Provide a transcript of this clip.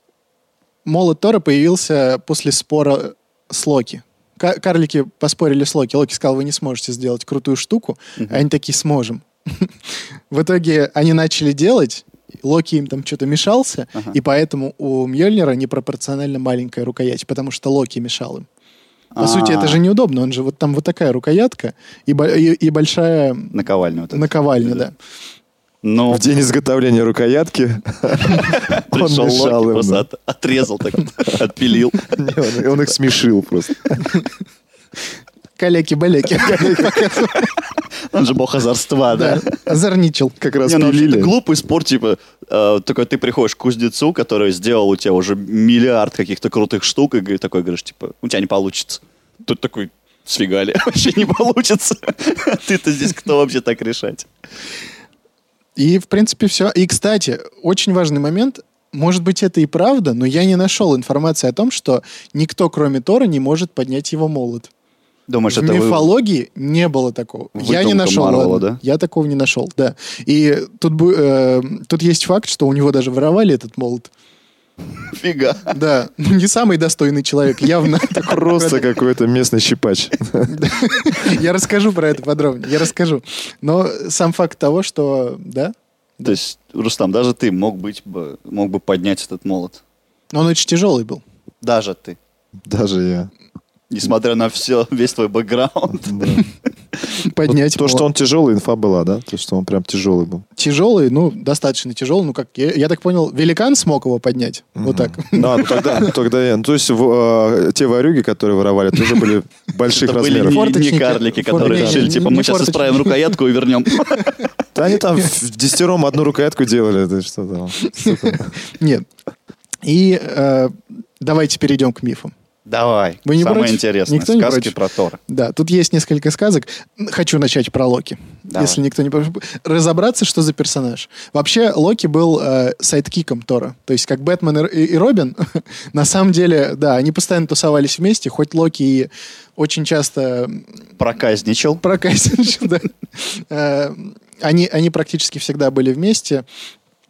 молот Тора появился после спора с Локи. Ка- Карлики поспорили с Локи. Локи сказал, вы не сможете сделать крутую штуку. А Они такие, сможем. В итоге они начали делать, Локи им там что-то мешался, и поэтому у Мьёльнира непропорционально маленькая рукоять, потому что Локи мешал им. По сути, это же неудобно, он же вот там вот такая рукоятка и, бо- и- и большая Наковальня вот эта. наковальня, да. Ну, В день изготовления рукоятки он пришел мешал Локи, им. просто да. от- отрезал так, отпилил. Не, Он он их смешил просто. Калеки-балеки. Он же бог озорства, да? Да. Озорничал. Как раз Не, ну, вообще, это пилили. глупый спорт, типа, э, такой ты приходишь к кузнецу, который сделал у тебя уже миллиард каких-то крутых штук, и г- такой говоришь, типа, у тебя не получится. Тут такой, сфигали, вообще не получится. Ты-то здесь кто вообще так решать? И, в принципе, все. И, кстати, очень важный момент. Может быть, это и правда, но я не нашел информации о том, что никто, кроме Тора, не может поднять его молот. Думаешь, в это вы- мифологии не было такого. Я не Выдумка нашел. Марвела, ладно. да? Я такого не нашел, да. И тут, бы, э, тут есть факт, что у него даже воровали этот молот. фига. Да, ну, не самый достойный человек, явно. Просто какой-то местный щипач. Я расскажу про это подробнее, я расскажу. Но сам факт того, что, да, То есть, Рустам, даже ты мог быть бы, мог бы поднять этот молот. но он очень тяжелый был. Даже ты. Даже я. Несмотря на все, весь твой бэкграунд. Да. Поднять То, молот. что он тяжелый, инфа была, да? То, что он прям тяжелый был. тяжелый, ну, достаточно тяжелый, ну, как, я, я так понял, великан смог его поднять, вот так. Да, ну тогда, тогда я. Ну, то есть в- э, те ворюги, которые воровали, тоже были больших Это были размеров. не- не, Форточники. карлики, Форточники. которые решили, типа, Не мы сейчас форточники. исправим рукоятку и вернем. Да они там в десятером одну рукоятку делали. Да что там. Нет. И э, давайте перейдем к мифам. Давай. Вы не Самое против? интересное. Никто не Сказки против? про Тора. Да, тут есть несколько сказок. Н- Хочу начать про Локи, Давай. если никто не... против. Разобраться, что за персонаж. Вообще, Локи был э, сайдкиком Тора. То есть, как Бэтмен и, и Робин, на самом деле, да, они постоянно тусовались вместе, хоть Локи и очень часто Проказничал. проказничал, да. Э, Они, они практически всегда были вместе.